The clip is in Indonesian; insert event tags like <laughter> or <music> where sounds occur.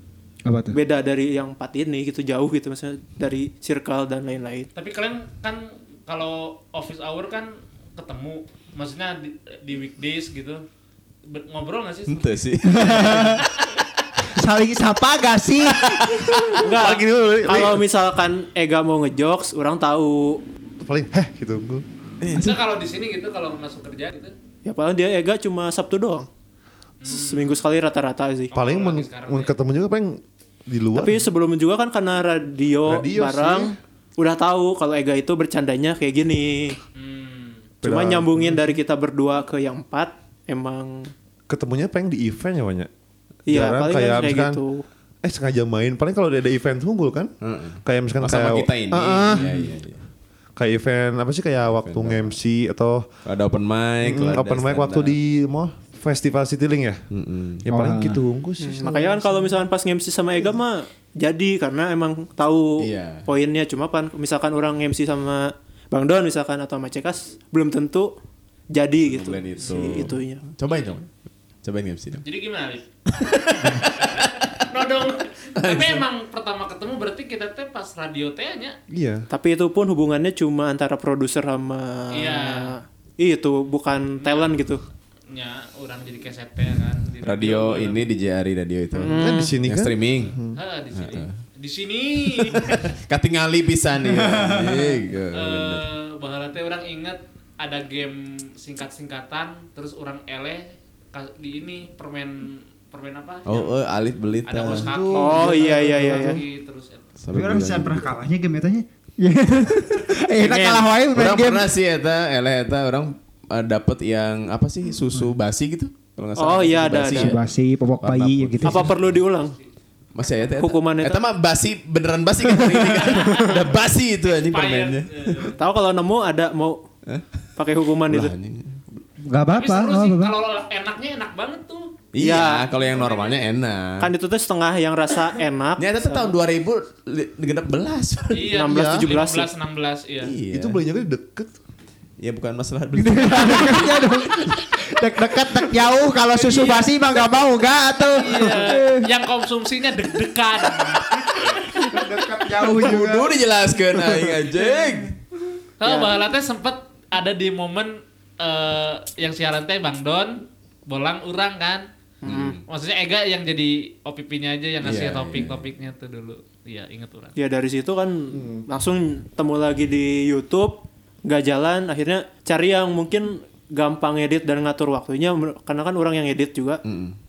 Apa tuh? beda dari yang empat ini gitu jauh gitu maksudnya dari circle dan <laughs> lain-lain. Tapi kalian kan kalau office hour kan ketemu, maksudnya di, di weekdays gitu Ber- ngobrol nggak sih? Ente sih. Saling sapa gak sih? Enggak. Pagi dulu, Li. Kalau misalkan Ega mau ngejokes, orang tahu Paling heh gitu. Gua, Maksudnya kalau di sini gitu kalau masuk kerja gitu. ya paling dia Ega cuma Sabtu doang. Seminggu sekali rata-rata sih. Paling men, men ketemu juga paling di luar. Tapi sebelum juga kan karena radio, Radio bareng sih. udah tahu kalau Ega itu bercandanya kayak gini. Hmm. Cuma Beda- nyambungin dari kita berdua ke yang empat emang ketemunya paling di event ya banyak. Iya, Jarang paling kayak kan kayak misalkan, gitu. Eh sengaja main. Paling kalau ada event unggul kan. Heeh. Kayak misalkan Sama kayak kita ini. Ah, ah. Iya, iya, iya. kayak event apa sih kayak waktu MC atau Ada open mic, mm, ada open mic stand waktu up. di mall festival Citylink ya. Mm-mm. Ya paling Wah. gitu ungu sih. Makanya kan kalau misalkan pas MC sama Ega mah jadi karena emang tahu Iya. poinnya cuma kan misalkan orang MC sama Bang Don misalkan atau sama Cekas belum tentu jadi gitu. Bulan itu. Si itunya. Cobain dong. Cobain nggak sih dong. Jadi gimana, Lip? Nodong. Tapi emang pertama ketemu berarti kita teh pas radio teh nya. Iya. Tapi itu pun hubungannya cuma antara produser sama Iya. itu bukan talent gitu. Nya orang jadi keset teh kan. Di Radio ini di JRI radio itu. Kan di sini Yang kan. streaming. Hah, di sini. Di sini. Katingali pisan <laughs> ya. Iya. Iya, eh bahala teh orang inget ada game singkat-singkatan terus orang eleh ka- di ini permen permen apa? Oh, eh, alit belita. Ada gitu, Los Kaki. Oh, iya, iya, iya, iya. Terus Sampai Tapi orang bilang bisa gitu. pernah kalahnya game etanya. Iya. <laughs> Eh, enak kalah wae main Orang game. pernah sih eta, eleh eta orang eh, dapet yang apa sih susu basi gitu? Kalau nggak Oh, salah, iya, susu ada, basi ada. Si ya. basi, popok bayi gitu. Apa perlu diulang? Masih ada eta. Hukuman eta. Eta mah basi beneran basi kan ini kan. <laughs> Udah basi itu Expired. anjing permennya. Eh, Tahu kalau nemu ada mau pakai hukuman Lah, itu. anjing. Gak Tapi apa-apa, seru gak sih, apa-apa. kalau enaknya enak banget tuh. Iya, kalau yang normalnya enak. Kan itu tuh setengah yang rasa enak. Ini ada tuh tahun 2016. <laughs> Iya, 16, 17. 15, 16, iya. Iya. Itu belinya kan deket. ya bukan <laughs> masalah beli. Dekatnya dong. Dek-dekat, dek jauh. Kalau susu Iya. basi mah gak mau, gak tuh. Iya, yang konsumsinya deg-degan. Dekat jauh Kudu dijelaskeun aing anjing. Kalau Bang Lala teh sempet ada di momen eh, yang siaran teh Bang Don bolang urang kan. Maksudnya Ega yang jadi OPP-nya aja yang ngasih Iya, topik-topiknya tuh dulu. Iya, inget urang. Ya dari situ kan langsung temu lagi di YouTube, nggak jalan. Akhirnya cari yang mungkin gampang edit dan ngatur waktunya. Mer- Karena kan orang yang edit juga. Mm.